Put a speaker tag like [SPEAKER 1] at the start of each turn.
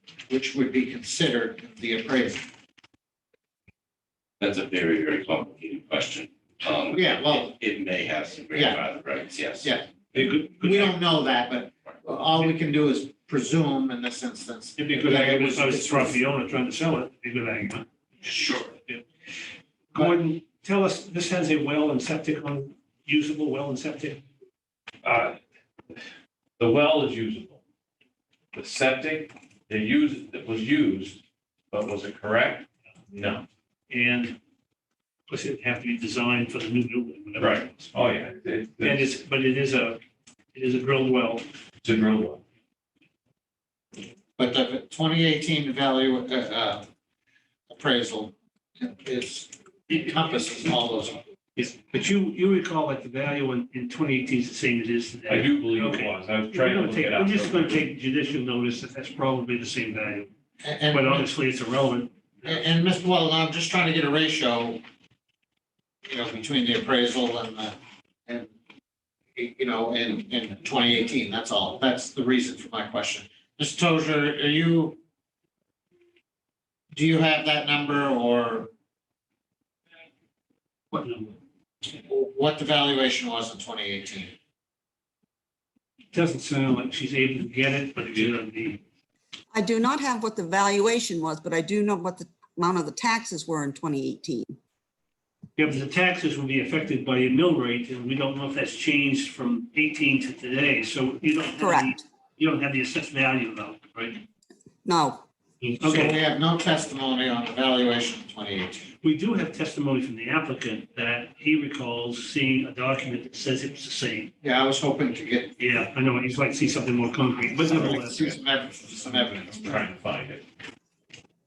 [SPEAKER 1] which would be considered in the appraisal.
[SPEAKER 2] That's a very, very complicated question. Um,
[SPEAKER 1] Yeah, well,
[SPEAKER 2] it- It may have some grandfather rights, yes.
[SPEAKER 1] Yeah.
[SPEAKER 3] It could,
[SPEAKER 1] we don't know that, but all we can do is presume in this instance.
[SPEAKER 3] it'd be a good argument, if I was property owner trying to sell it, it'd be a good argument.
[SPEAKER 2] Sure.
[SPEAKER 3] Gordon, tell us, this has a well and septic on, usable well and septic?
[SPEAKER 4] Uh, The well is usable. The septic, they used, it was used, but was it correct? No.
[SPEAKER 3] And of course, it'd have to be designed for the new building. whatever it is.
[SPEAKER 4] Oh, yeah. it-
[SPEAKER 3] And it's, but it is a, it is a drilled well.
[SPEAKER 4] It's a drill well.
[SPEAKER 1] But the twenty eighteen value, uh, uh, appraisal is encompasses all those.
[SPEAKER 3] Yes, but you, you recall like the value in, in twenty eighteen is the same as it is today.
[SPEAKER 4] I do believe it
[SPEAKER 3] Okay.
[SPEAKER 4] was. I was
[SPEAKER 3] We're
[SPEAKER 4] trying to
[SPEAKER 3] gonna
[SPEAKER 4] look
[SPEAKER 3] take,
[SPEAKER 4] it up.
[SPEAKER 3] we're just gonna take judicial notice that that's probably the same value,
[SPEAKER 1] And,
[SPEAKER 3] but
[SPEAKER 1] and,
[SPEAKER 3] honestly, it's irrelevant.
[SPEAKER 1] and Mr. Waddle, I'm just trying to get a ratio, you know, between the appraisal and the, and, you know, in, in twenty eighteen, that's all. That's the reason for my question. Mr. Tozer, are you, do you have that number or
[SPEAKER 3] What number?
[SPEAKER 1] what the valuation was in twenty eighteen?
[SPEAKER 3] Doesn't sound like she's able to get it, but it's gonna be,
[SPEAKER 5] I do not have what the valuation was, but I do know what the amount of the taxes were in 2018.
[SPEAKER 3] yeah, but the taxes will be affected by a mill rate, and we don't know if that's changed from eighteen to today, so you don't. have the-
[SPEAKER 5] Correct.
[SPEAKER 3] You don't have the assessed value though, right?
[SPEAKER 1] So
[SPEAKER 5] No,
[SPEAKER 1] we
[SPEAKER 3] Okay,
[SPEAKER 1] have no testimony on the valuation in twenty eighteen.
[SPEAKER 3] we do have testimony from the applicant that he recalls seeing a document that says it was the same.
[SPEAKER 1] Yeah, I was hoping to get
[SPEAKER 3] Yeah, I know, he's like, see something more concrete, but
[SPEAKER 1] some
[SPEAKER 3] nevertheless.
[SPEAKER 1] ev- some evidence.
[SPEAKER 4] I'm Trying to find it.